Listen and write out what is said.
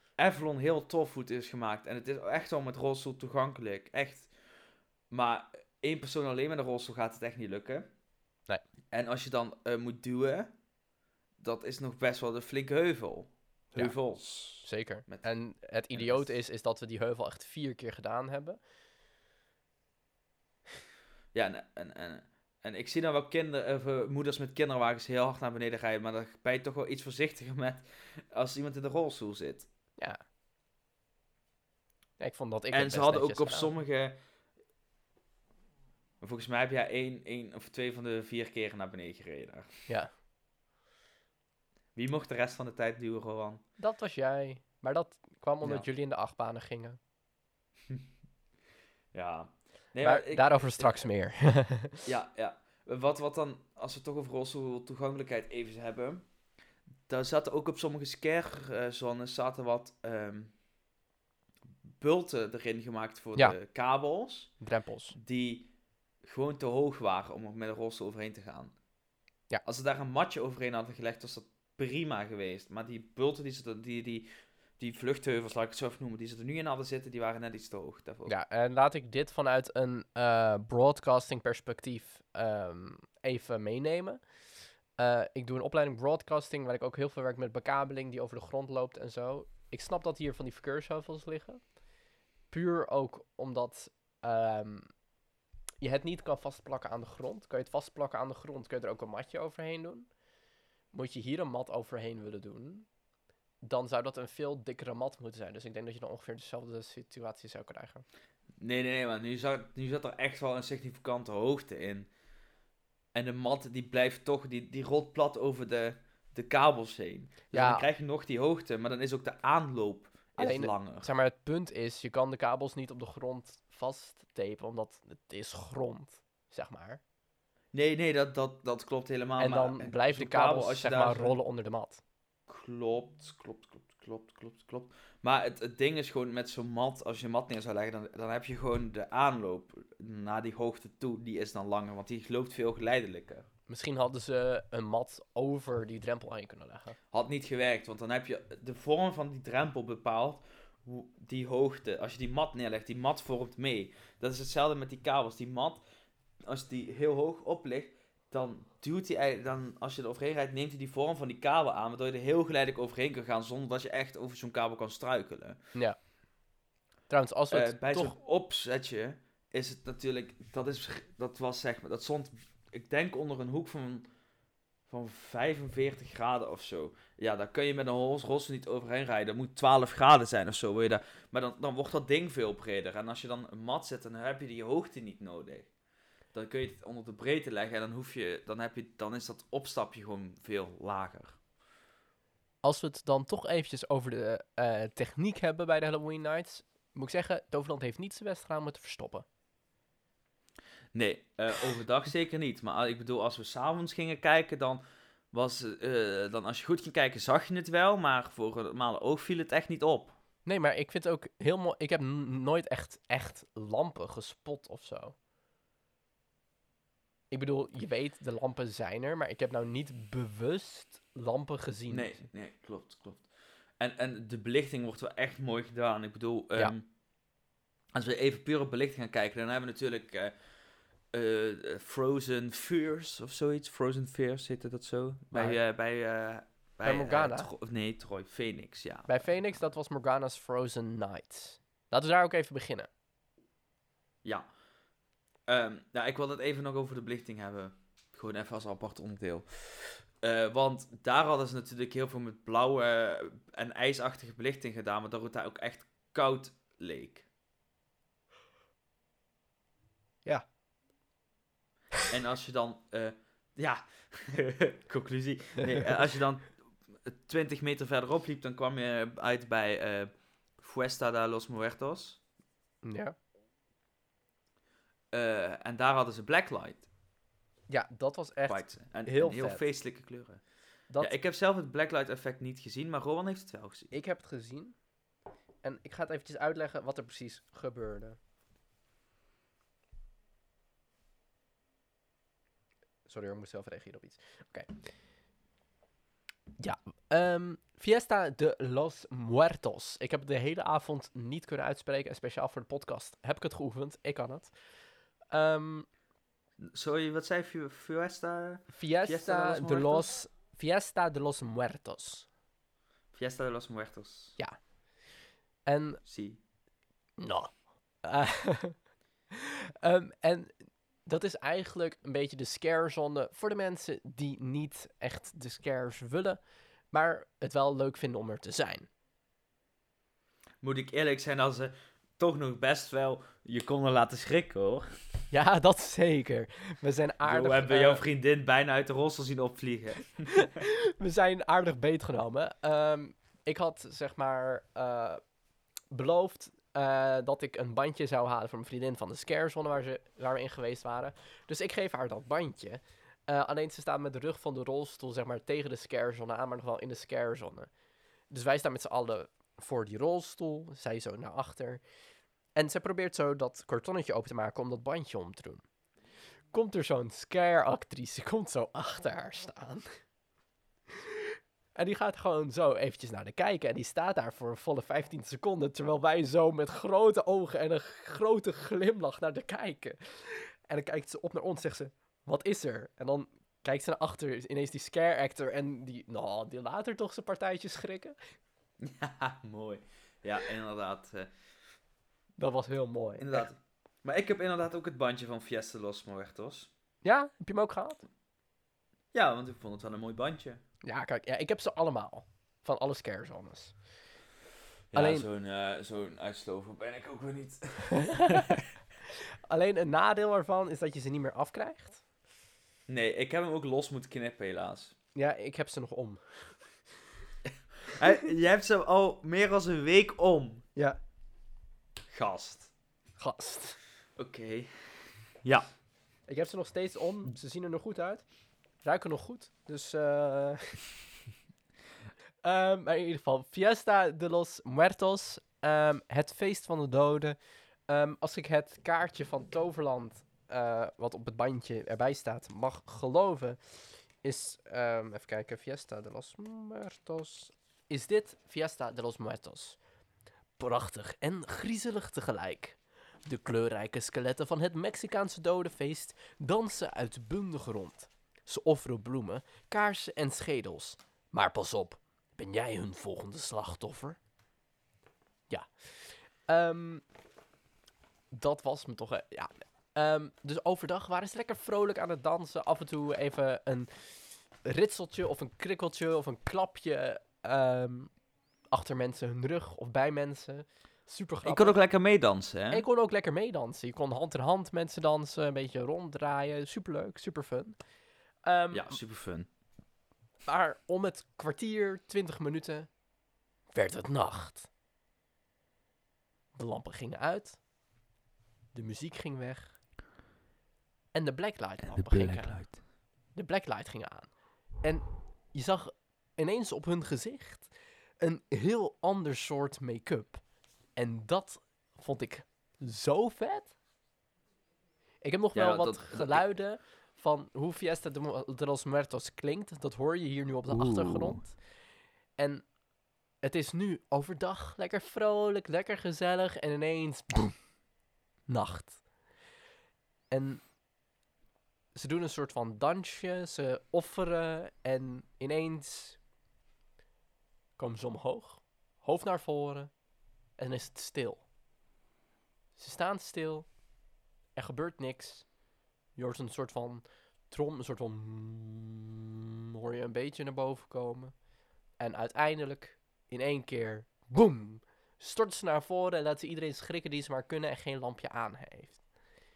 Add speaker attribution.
Speaker 1: Avalon heel tof het is gemaakt. En het is echt wel met rolstoel toegankelijk. Echt. Maar één persoon alleen met een rolstoel gaat het echt niet lukken.
Speaker 2: Nee.
Speaker 1: En als je dan uh, moet duwen, dat is nog best wel een flinke heuvel. Heuvels.
Speaker 2: Ja, zeker. Met en het idioot is, is dat we die heuvel echt vier keer gedaan hebben.
Speaker 1: Ja, en, en, en, en ik zie dan wel kinderen, uh, moeders met kinderwagens heel hard naar beneden rijden, maar daar ben je toch wel iets voorzichtiger met als iemand in de rolstoel zit.
Speaker 2: Ja. ja ik vond dat ik
Speaker 1: En ze hadden ook op sommige maar volgens mij heb jij één, één of twee van de vier keren naar beneden gereden.
Speaker 2: Ja.
Speaker 1: Wie mocht de rest van de tijd duwen, Rowan?
Speaker 2: Dat was jij. Maar dat kwam omdat jullie in de achtbanen gingen.
Speaker 1: ja.
Speaker 2: Nee, maar, ik, daarover straks meer.
Speaker 1: ja, ja. Wat, wat dan, als we toch over rolstoel toegankelijkheid even hebben. Daar zaten ook op sommige scare-zones zaten wat um, bulten erin gemaakt voor de kabels.
Speaker 2: Drempels.
Speaker 1: Die gewoon te hoog waren om er met een rolstoel overheen te gaan.
Speaker 2: Ja.
Speaker 1: Als ze daar een matje overheen hadden gelegd, was dat prima geweest. Maar die bulten, die, ze, die, die, die vluchtheuvels, laat ik het zo even noemen, die ze er nu in hadden zitten, die waren net iets te hoog daarvoor.
Speaker 2: Ja, en laat ik dit vanuit een uh, broadcasting perspectief um, even meenemen. Uh, ik doe een opleiding broadcasting, waar ik ook heel veel werk met bekabeling die over de grond loopt en zo. Ik snap dat hier van die verkeersheuvels liggen. Puur ook omdat um, je het niet kan vastplakken aan de grond. Kan je het vastplakken aan de grond, kun je er ook een matje overheen doen. Moet je hier een mat overheen willen doen, dan zou dat een veel dikkere mat moeten zijn. Dus ik denk dat je dan ongeveer dezelfde situatie zou krijgen.
Speaker 1: Nee, nee, nee, maar nu zat, nu zat er echt wel een significante hoogte in. En de mat die blijft toch, die, die rolt plat over de, de kabels heen. Dus ja. dan krijg je nog die hoogte, maar dan is ook de aanloop Alleen, langer.
Speaker 2: Zeg maar, het punt is, je kan de kabels niet op de grond vasttapen, omdat het is grond, zeg maar.
Speaker 1: Nee, nee, dat, dat, dat klopt helemaal.
Speaker 2: En dan maar, blijft de kabel, als zeg maar, rollen onder de mat.
Speaker 1: Klopt, klopt, klopt, klopt, klopt, klopt. Maar het, het ding is gewoon met zo'n mat, als je mat neer zou leggen, dan, dan heb je gewoon de aanloop naar die hoogte toe, die is dan langer, want die loopt veel geleidelijker.
Speaker 2: Misschien hadden ze een mat over die drempel heen kunnen leggen.
Speaker 1: Had niet gewerkt, want dan heb je de vorm van die drempel bepaald die hoogte, als je die mat neerlegt, die mat vormt mee. Dat is hetzelfde met die kabels. Die mat, als die heel hoog op ligt, dan duwt hij, dan als je er overheen rijdt, neemt hij die vorm van die kabel aan, waardoor je er heel geleidelijk overheen kan gaan, zonder dat je echt over zo'n kabel kan struikelen.
Speaker 2: Ja. Trouwens, als we
Speaker 1: het uh, bij toch... zo'n opzetje is het natuurlijk, dat, is, dat was zeg maar, dat stond, ik denk onder een hoek van van 45 graden of zo. Ja, daar kun je met een rolstoel niet overheen rijden. Dat moet 12 graden zijn of zo. Wil je daar... Maar dan, dan wordt dat ding veel breder. En als je dan een mat zet, dan heb je die hoogte niet nodig. Dan kun je het onder de breedte leggen en dan, hoef je, dan, heb je, dan is dat opstapje gewoon veel lager.
Speaker 2: Als we het dan toch eventjes over de uh, techniek hebben bij de Halloween Nights, moet ik zeggen, Toverland heeft niet zijn best gedaan om het te verstoppen.
Speaker 1: Nee, uh, overdag zeker niet. Maar ik bedoel, als we s'avonds gingen kijken, dan was... Uh, dan als je goed ging kijken, zag je het wel. Maar voor een normale oog viel het echt niet op.
Speaker 2: Nee, maar ik vind het ook heel mooi... Ik heb nooit echt, echt lampen gespot of zo. Ik bedoel, je weet, de lampen zijn er, maar ik heb nou niet bewust lampen gezien.
Speaker 1: Nee, nee, klopt, klopt. En, en de belichting wordt wel echt mooi gedaan. Ik bedoel, um, als we even puur op belichting gaan kijken, dan hebben we natuurlijk... Uh, uh, Frozen Fears of zoiets. Frozen Fears heette dat zo. Bij, uh, bij, uh,
Speaker 2: bij, Morgana?
Speaker 1: nee, Troy. Phoenix, ja.
Speaker 2: Bij Phoenix, dat was Morgana's Frozen Night. Laten we daar ook even beginnen.
Speaker 1: Ja. Um, nou, ik wil het even nog over de belichting hebben. Gewoon even als apart onderdeel. want daar hadden ze natuurlijk heel veel met blauwe en ijsachtige belichting gedaan, maar dat het daar ook echt koud leek.
Speaker 2: Ja.
Speaker 1: En als je dan, uh, ja, conclusie. Nee, uh, als je dan 20 meter verderop liep, dan kwam je uit bij uh, Fuesta de los Muertos.
Speaker 2: Ja.
Speaker 1: Eh, en daar hadden ze Blacklight.
Speaker 2: Ja, dat was echt
Speaker 1: White. En
Speaker 2: heel
Speaker 1: en heel feestelijke kleuren.
Speaker 2: Dat,
Speaker 1: Ja, ik heb zelf het Blacklight effect niet gezien, maar Rowan heeft het wel gezien.
Speaker 2: Ik heb het gezien. En ik ga het eventjes uitleggen wat er precies gebeurde. Sorry hoor, ik moest zelf reageren op iets. Oké. Ja, ehm, Fiesta de los Muertos. Ik heb het de hele avond niet kunnen uitspreken. En speciaal voor de podcast heb ik het geoefend. Ik kan het. Ehm,
Speaker 1: Sorry, wat zei je? Fiesta?
Speaker 2: Fiesta,
Speaker 1: Fiesta de los
Speaker 2: de los... Fiesta de los Muertos.
Speaker 1: Fiesta de los Muertos.
Speaker 2: En
Speaker 1: Zie.
Speaker 2: Nou. Eh, ehm, en dat is eigenlijk een beetje de scarezone voor de mensen die niet echt de scares willen, maar het wel leuk vinden om er te zijn.
Speaker 1: Moet ik eerlijk zijn, als ze toch nog best wel je konden laten schrikken hoor.
Speaker 2: Ja, dat zeker. We zijn aardig,
Speaker 1: hebben
Speaker 2: eh,
Speaker 1: jouw vriendin bijna uit de rolstoel zien opvliegen.
Speaker 2: we zijn aardig beetgenomen. Ehm ik had zeg maar eh, beloofd eh, dat ik een bandje zou halen voor mijn vriendin van de scarezone waar, ze, waar we in geweest waren. Dus ik geef haar dat bandje. Eh, alleen ze staat met de rug van de rolstoel zeg maar tegen de scarezone aan, maar nog wel in de scarezone. Dus wij staan met z'n allen voor die rolstoel. Zij zo naar achter. En ze probeert zo dat kartonnetje open te maken om dat bandje om te doen. Komt er zo'n scare-actrice, komt zo achter haar staan. En die gaat gewoon zo eventjes naar de kijken. En die staat daar voor een volle 15 seconden. Terwijl wij zo met grote ogen en een grote glimlach naar de kijken. En dan kijkt ze op naar ons zegt ze: Wat is er? En dan kijkt ze naar achter, ineens die scare actor. En die, nou, die laat er toch zijn partijtje schrikken.
Speaker 1: ja, mooi. Ja, inderdaad. eh,
Speaker 2: Dat was heel mooi.
Speaker 1: inderdaad. Maar ik heb inderdaad ook het bandje van Fiesta los Muertos.
Speaker 2: Ja, heb je hem ook gehad?
Speaker 1: Ja, want ik vond het wel een mooi bandje.
Speaker 2: Ja, kijk, ja, ik heb ze allemaal. Van alle scare zones.
Speaker 1: Ja,
Speaker 2: Alleen-
Speaker 1: zo'n eh, zo'n uitslover ben ik ook weer niet.
Speaker 2: Alleen een nadeel ervan is dat je ze niet meer afkrijgt.
Speaker 1: Nee, ik heb hem ook los moeten knippen helaas.
Speaker 2: Ja, ik heb ze nog om.
Speaker 1: Jij hebt ze al meer dan een week om.
Speaker 2: Ja.
Speaker 1: Gast.
Speaker 2: Gast.
Speaker 1: Oké.
Speaker 2: Ik heb ze nog steeds om. Ze zien er nog goed uit. Ruiken nog goed. Dus. ehm, maar in ieder geval, Fiesta de los Muertos. ehm, het feest van de doden. Ehm, als ik het kaartje van Toverland, eh, wat op het bandje erbij staat, mag geloven, is. even kijken, Fiesta de los Muertos. Is dit Fiesta de los Muertos? Prachtig en griezelig tegelijk. De kleurrijke skeletten van het Mexicaanse dodenfeest dansen uitbundig rond. Ze offeren bloemen, kaarsen en schedels. Maar pas op, ben jij hun volgende slachtoffer? Ja. Ehm, dat was me toch... eh, ja. Ehm, dus overdag waren ze lekker vrolijk aan het dansen. Af en toe even een ritseltje of een krikkeltje of een klapje ehm, achter mensen hun rug of bij mensen. Super grappig.
Speaker 1: Ik kon ook lekker meedansen, hè?
Speaker 2: Ik kon ook lekker meedansen. Je kon hand in hand mensen dansen, een beetje ronddraaien. Superleuk, super fun. Ehm,
Speaker 1: Ja, super fun.
Speaker 2: Maar om het kwartier, twintig minuten, werd het nacht. De lampen gingen uit. De muziek ging weg. En de blacklight lampen gingen aan. De blacklight ging aan. En je zag ineens op hun gezicht een heel ander soort make-up. En dat vond ik zo vet. Ik heb nog
Speaker 1: Ja,
Speaker 2: wel wat
Speaker 1: dat- dat-
Speaker 2: geluiden van hoe Fiesta de, los Muertos klinkt. Dat hoor je hier nu op de
Speaker 1: Oeh.
Speaker 2: achtergrond. En het is nu overdag lekker vrolijk, lekker gezellig. En ineens, boem, nacht. En ze doen een soort van dansje, ze offeren en ineens komen ze omhoog, hoofd naar voren en dan is het stil. Ze staan stil, er gebeurt niks. Je hoort een soort van trom, een soort van mm, hoor je een beetje naar boven komen. En uiteindelijk, in één keer, boem, storten ze naar voren en laten ze iedereen schrikken die ze maar kunnen en geen lampje aan heeft.